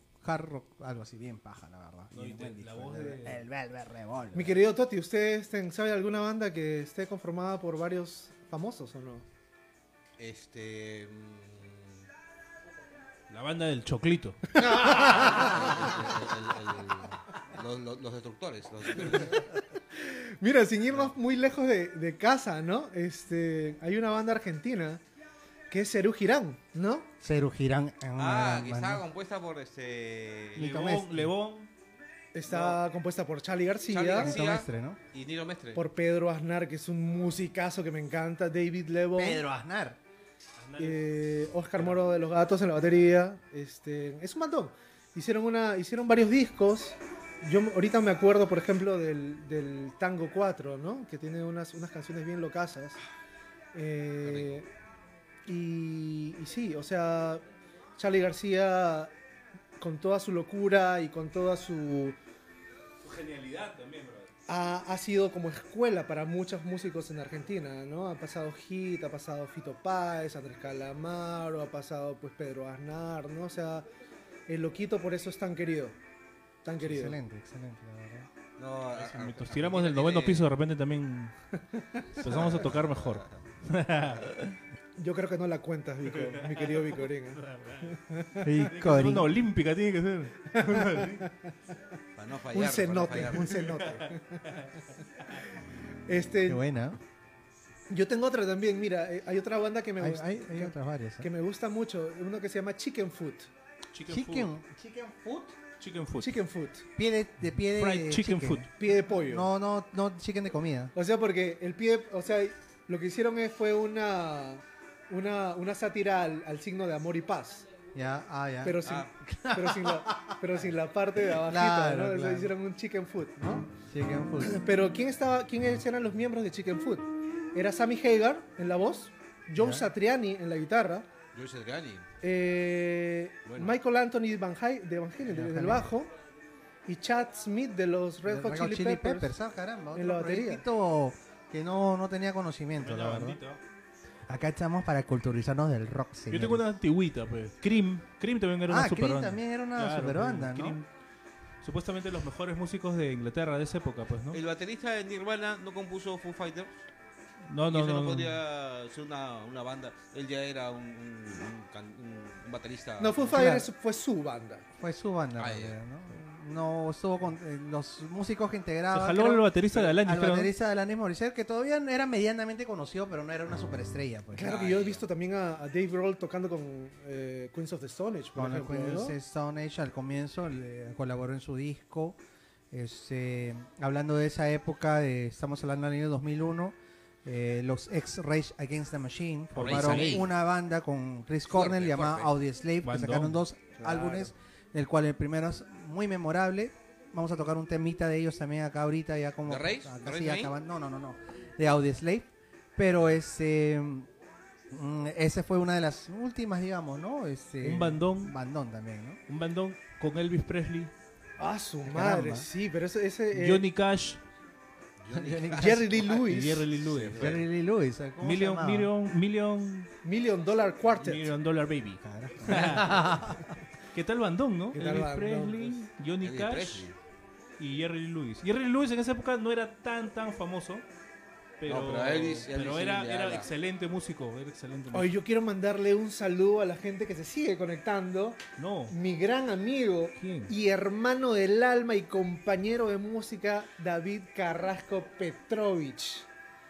hard rock, algo así, bien paja, la verdad. No, Bien y buen te- la disco, voz el- de- El Velvet Revolver. Mi querido Toti, ¿usted este, sabe alguna banda que esté conformada por varios famosos o no? Este. mm, La banda del Choclito. el- el- el- los, los- los destructores. Los destructores. Mira, sin irnos muy lejos de, de casa, ¿no? Este, hay una banda argentina que es Cerú Girán, ¿no? Cero Girán. en una Ah, gran que banda. estaba compuesta por este. Nico Mestre. Lebón, Lebón. Eh, Está compuesta por Charlie García, Charly García. Benito Mestre, ¿no? Y Nilo Mestre. por Pedro Aznar, que es un musicazo que me encanta, David Levo, Pedro Aznar. eh, Oscar Moro de los Gatos en la batería, este, es un montón. Hicieron, una, hicieron varios discos. Yo m- ahorita me acuerdo, por ejemplo, del, del Tango 4, ¿no? Que tiene unas, unas canciones bien locasas. Eh, y, y sí, o sea, Charlie García con toda su locura y con toda su... Su genialidad también, brother. Ha, ha sido como escuela para muchos músicos en Argentina, ¿no? Ha pasado Hit, ha pasado Fito Páez, Andrés Calamaro, ha pasado pues Pedro Aznar, ¿no? O sea, el loquito por eso es tan querido. Tan querido. Excelente, excelente, la verdad. No, a- a- Nos Ah, tiramos del Argentina noveno tiene- piso, de repente también empezamos a tocar mejor. Yo creo que no la cuentas, Vico, mi querido Vicorín. ¿eh? Tiene que ser Una olímpica tiene que ser. Para Un no fallar. para no cenote, fallar. un cenote. Este, Qué buena. yo tengo otra también, mira, eh, hay otra banda que me, Hay, gusta, hay- hay que- otras varias. ¿eh? que me gusta mucho, uno que se llama Chicken Foot. Chicken. Chicken, eh, chicken Foot. Chicken food. Chicken food. Pie de, de pie de Fried chicken, food. Pie de pollo. No, no, no chicken de comida. O sea, porque el pie, de- o sea, lo que hicieron es- fue una, una, una sátira al, al signo de amor y paz. Ya, ah, ya. Pero sin, Ah. pero, sin la, pero sin la parte de abajito, Claro, ¿no? O sea, claro. hicieron un chicken food, ¿no? Chicken food. Pero ¿quién estaba, quiénes eran los miembros de Chicken Food? Era Sammy Hagar en la voz, Joe Ya. Satriani en la guitarra, Joyce Adriani. eh, Bueno. Michael Anthony Van Hy- de Van Halen, de- del Halen. bajo, y Chad Smith de los Red Del Hot Chili, Peppers. ah, caramba. en la otro batería. proyectito que no, no tenía conocimiento, Una la verdad. bandita. Acá estamos para culturizarnos del rock, Yo señores. tengo una antigüita, pues. Cream. Cream también era Ah, una super Cream banda. también era una super pues, banda, ¿no? Cream. Supuestamente los mejores músicos de Inglaterra de esa época, pues, ¿no? El baterista de Nirvana no compuso Foo Fighters. No, y no, eso no, no. no. podría ser una, una banda. Él ya era un, un- un can- un- un baterista. No, Foo Claro. Fighters fue su banda. Fue su banda, Ah, en ya. realidad, ¿no? No estuvo con eh, los músicos que Se integraban. jaló Ah, creo, el baterista de Alanis, al creo. ¿no? baterista de Alanis Morissette, que todavía no era medianamente conocido, pero no era una superestrella. Pues. Claro que yo he visto también a, a Dave Grohl tocando con eh, Queens of the Stone Age, por Con el ejemplo, Queen ¿no? of Stone Age al comienzo, le- colaboró en su disco. Este, hablando de esa época, de, estamos hablando del año 2001, eh, los ex Rage Against the Machine formaron Against. una banda con Chris Fuerte, Cornell llamada fuerte. Audio Slave, que Bandón. sacaron dos álbumes, del cual el primero es muy memorable. Vamos a tocar un temita de ellos también acá ahorita, ya como... ¿De Rage? acá ¿De sí, Rage ya ahí? acaban- no, no, no, no, de Audio Slave. Pero este... mm, Esa fue una de las últimas, digamos, ¿no? Este, Un bandón. Bandón también, ¿no? Un bandón con Elvis Presley, Eh, Ah, su madre, Caramba. sí, pero ese... ese eh, Johnny Cash Jerry Lee y Lewis, Jerry Lee Lewis. Sí. Jerry Lee Lewis. ¿cómo se Million, llamaba? million, million, Million Dollar Quartet. million Dollar Baby. Carajo. ¿Qué tal bandón, no? ¿Qué tal Elvis bandón, pues? Presley, Johnny Elvis Cash Presley. y Jerry Lee Lewis. Jerry Lee Lewis en esa época no era tan, tan famoso. Pero, No, pero a Elvis- pero Elvis sí era, le era habla. excelente músico. Era excelente músico. Hoy yo quiero mandarle un saludo a la gente que se sigue conectando. No. Mi gran amigo ¿Quién? y hermano del alma y compañero de música, David Carrasco Petrovich.